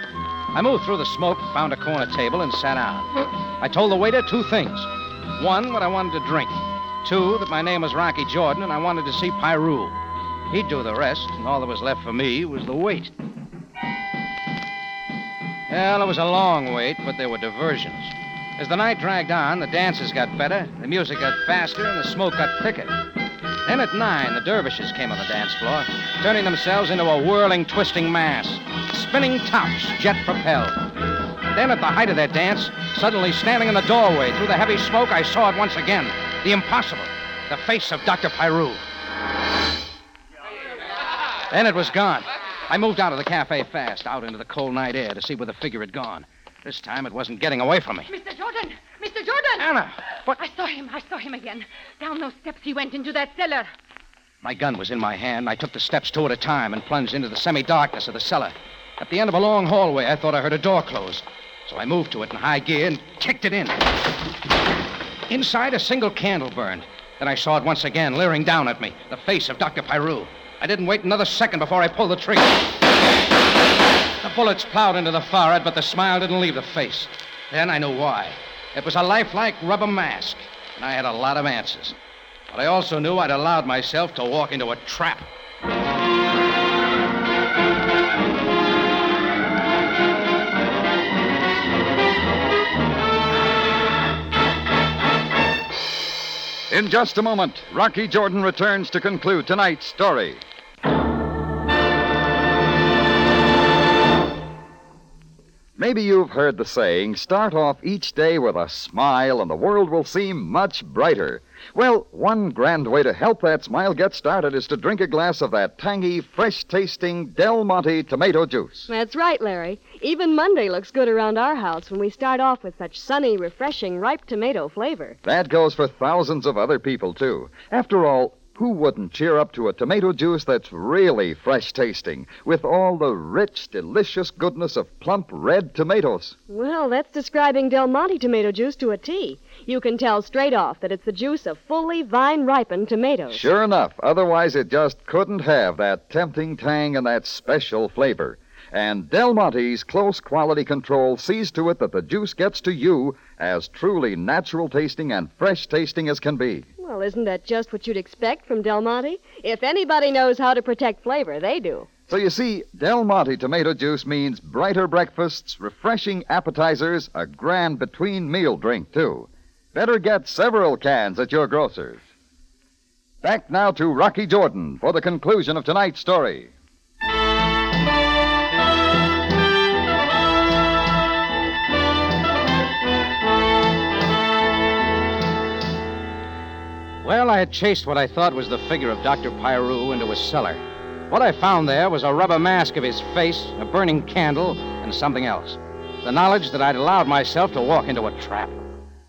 I moved through the smoke, found a corner table, and sat down. I told the waiter two things. One, what I wanted to drink. Two, that my name was Rocky Jordan and I wanted to see Pyrue. He'd do the rest, and all that was left for me was the wait. Well, it was a long wait, but there were diversions. As the night dragged on, the dances got better, the music got faster, and the smoke got thicker. Then at nine, the dervishes came on the dance floor, turning themselves into a whirling, twisting mass, spinning tops, jet propelled. Then, at the height of their dance, suddenly standing in the doorway through the heavy smoke, I saw it once again the impossible, the face of Dr. Pyrue. Then it was gone. I moved out of the cafe fast, out into the cold night air to see where the figure had gone. This time it wasn't getting away from me. Mr. Jordan! Mr. Jordan! Anna, what? I saw him. I saw him again. Down those steps he went into that cellar. My gun was in my hand. I took the steps two at a time and plunged into the semi darkness of the cellar. At the end of a long hallway, I thought I heard a door close. So I moved to it in high gear and kicked it in. Inside, a single candle burned. Then I saw it once again, leering down at me, the face of Dr. Pyrue. I didn't wait another second before I pulled the trigger. The bullets plowed into the forehead, but the smile didn't leave the face. Then I knew why. It was a lifelike rubber mask, and I had a lot of answers. But I also knew I'd allowed myself to walk into a trap. In just a moment, Rocky Jordan returns to conclude tonight's story. Maybe you've heard the saying start off each day with a smile and the world will seem much brighter. Well, one grand way to help that smile get started is to drink a glass of that tangy, fresh tasting Del Monte tomato juice. That's right, Larry. Even Monday looks good around our house when we start off with such sunny, refreshing, ripe tomato flavor. That goes for thousands of other people, too. After all, who wouldn't cheer up to a tomato juice that's really fresh tasting, with all the rich, delicious goodness of plump red tomatoes? Well, that's describing Del Monte tomato juice to a T. You can tell straight off that it's the juice of fully vine ripened tomatoes. Sure enough, otherwise it just couldn't have that tempting tang and that special flavor. And Del Monte's close quality control sees to it that the juice gets to you as truly natural tasting and fresh tasting as can be. Isn't that just what you'd expect from Del Monte? If anybody knows how to protect flavor, they do. So you see, Del Monte tomato juice means brighter breakfasts, refreshing appetizers, a grand between meal drink, too. Better get several cans at your grocer's. Back now to Rocky Jordan for the conclusion of tonight's story. Well, I had chased what I thought was the figure of Dr. Pyrue into a cellar. What I found there was a rubber mask of his face, a burning candle, and something else. The knowledge that I'd allowed myself to walk into a trap.